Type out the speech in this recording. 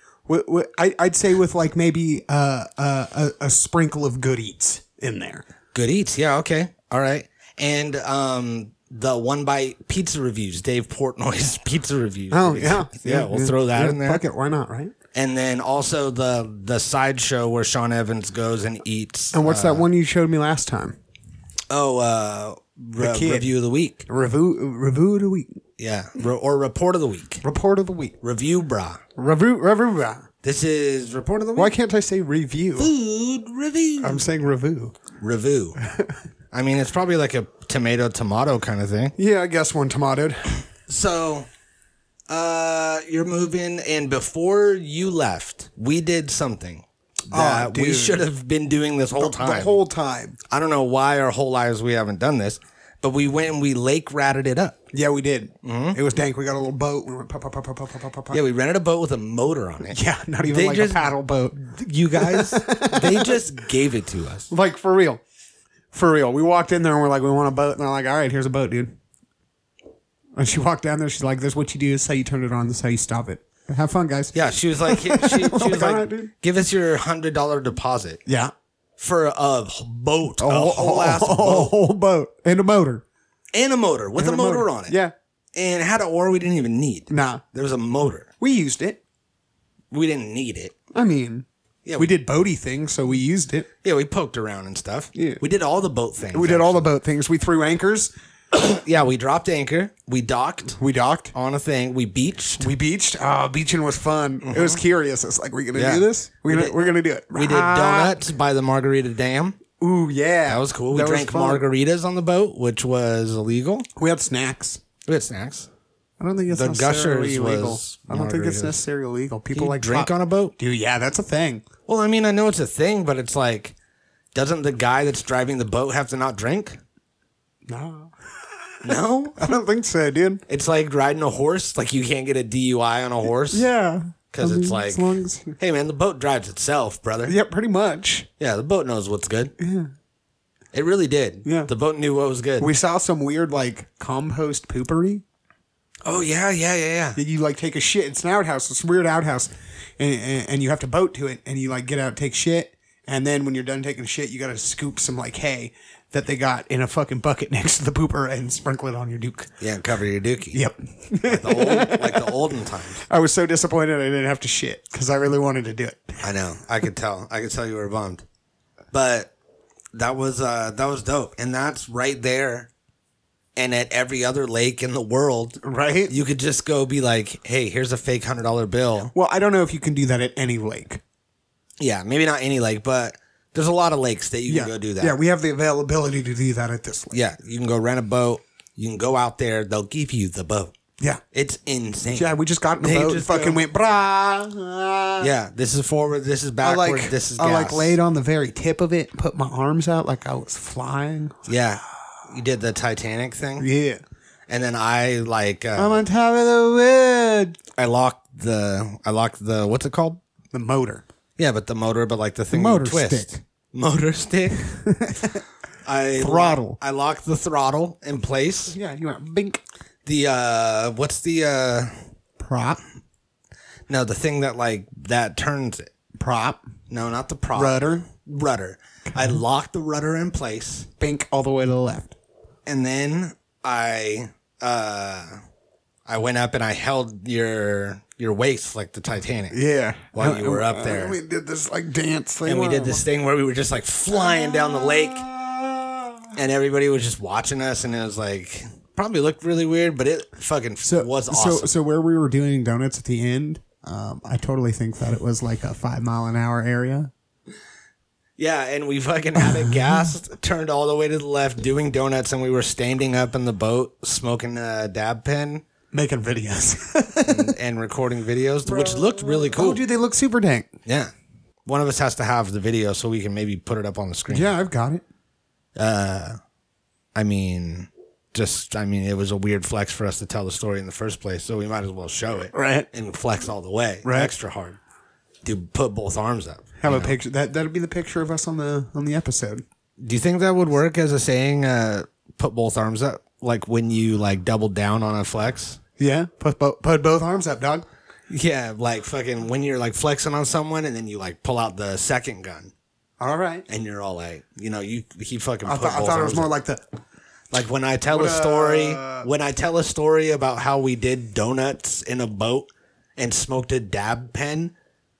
Wi- wi- I, I'd say with like maybe uh, uh, a, a sprinkle of good eats in there. Good eats, yeah, okay. All right. And um the one bite pizza reviews, Dave Portnoy's pizza reviews. Oh, Yeah, we'll throw that Yeah, in there. Fuck it, why not? Right. And then also the the sideshow where Sean Evans goes and eats And what's that one you showed me last time? oh uh re- kid. review of the week. Review review of the week, Yeah, re- or report of the week. report of the week, Review, brah. review review. uh, This is report of the week. Why can't I say review? Food review. I'm saying review. review. I mean, it's probably like a tomato tomato kind of thing. Yeah, I guess one tomatoed. So, uh, you're moving, and before you left, we did something that we dude. should have been doing this whole The- time. The whole time. I don't know why our whole lives we haven't done this, but we went and we lake ratted it up. Yeah, we did. Mm-hmm. It was dank. We got a little boat. We went pop, pop, pop, pop, pop, pop, pop, pop. Yeah, we rented a boat with a motor on it. Yeah, not even They like just- a paddle boat. You guys, they just gave it to us. Like for real. For real. We walked in there and we're like, we want a boat. And they're like, all right, here's a boat, dude. And she walked down there. She's like, this is what you do. This is how you turn it on. This is how you stop it. Have fun, guys. Yeah, she was like, she, she was Like, like, all right, dude. give us your hundred dollar deposit Yeah. for a boat, a Oh, whole ass a boat, whole boat and a motor. and a motor with a And motor on it. Yeah. and it had an oar we didn't even need. Nah. There was a motor. We used it. We didn't need it. I mean, Yeah, we did boaty things, so we used it. Yeah, we poked around and stuff. Yeah. we did all the boat things. We did all the boat things. We threw anchors. Yeah, we dropped anchor. We docked We docked. on a thing. We beached. We beached. Oh, beaching was fun. It was curious. It's like, we're going to Yeah. do this? We're We gonna, did- we're going to do it. Ah, We did donuts by the Margarita Dam. Ooh, yeah. That was cool. We That was drank fun. margaritas on the boat, which was illegal. We had snacks. We had snacks. I don't think it's The necessarily Gushers illegal. was I don't think it's margaritas. necessarily illegal. People You like drink pop- on a boat. Dude, yeah, that's a thing. Well, I mean, I know it's a thing, but it's like, doesn't the guy that's driving the boat have to not drink? No, No. I don't think so, dude. it's like riding a horse. Like you can't get a DUI on a horse. Yeah, 'Cause I it's mean, like- as long as, Hey man, the boat drives itself, brother. yeah, pretty much. Yeah, the boat knows what's good. Yeah. It really did. Yeah. The boat knew what was good. We saw some weird like compost poopery oh yeah, yeah, yeah, yeah. that you like take a shit. It's an outhouse. It's a weird outhouse, and, and and you have to boat to it, and you like get out, take shit, and then when you're done taking shit, you got to scoop some like hay that they got in a fucking bucket next to the pooper and sprinkle it on your duke. Yeah, and cover your dookie. Yep. Like the old like the olden times. I was so disappointed I didn't have to shit because I really wanted to do it. I know. I could tell. I could tell you were bummed. But that was uh that was dope. And that's right there. And at every other lake in the world, Right? you could just go be like, "Hey, here's a fake hundred dollar bill." well, I don't know if you can do that at any lake. Yeah, maybe not any lake, but there's a lot of lakes that you can go do that. Yeah, we have the availability to do that at this lake. yeah, you can go rent a boat. You can go out there. They'll give you the boat. Yeah. It's insane. Yeah, we just got in a They boat and just fucking go- went, brah. Yeah, this is forward. This is I backward. like, this is gas. I like laid on the very tip of it, put my arms out like I was flying. Yeah, you did the Titanic thing, Yeah. Oh and then I like uh, I'm on top of the wood. I locked the I locked the what's it called? The motor. Yeah, but the motor, but like the thing motor you twist. stick. Motor stick. I Throttle. I locked the throttle in place. Yeah, you went bink. The uh what's the uh Prop. no the thing that like that turns it. Prop. No, not the prop. Rudder. Rudder. I locked the rudder in place Bink all the way to the left. and then I uh I went up and I held your your waist like the Titanic. Yeah. Uh, While you were up there. We did this like dance thing. and we where did this thing where we were just like flying down the lake and everybody was just watching us and it was like probably looked really weird but it fucking was So, awesome so where we were doing donuts at the end, um, I totally think that it was like a five mile an hour area. yeah and we fucking had it gassed turned all the way to the left doing donuts and we were standing up in the boat smoking a dab pen Making videos. and, and recording videos which looked really cool oh, dude, they look super dank. yeah one of us has to have the video so we can maybe put it up on the screen Yeah, I've got it. i mean just i mean it was a weird flex for us to tell the story in the first place so we might as well show it Right. and flex all the way, Right. extra hard. Dude, put both arms up. Have a picture. That that'd be the picture of us on the on the episode. Do you think that would work as a saying? Uh, put both arms up, like when you like double down on a flex. Yeah, put bo- put both arms up, dog. Yeah, like fucking when you're like flexing on someone, and then you like pull out the second gun, All right. and you're all like, you know, you he fucking. I, put thought I both thought it arms was more up. like the Like when I tell a story, when I tell a story about how we did donuts in a boat and smoked a dab pen,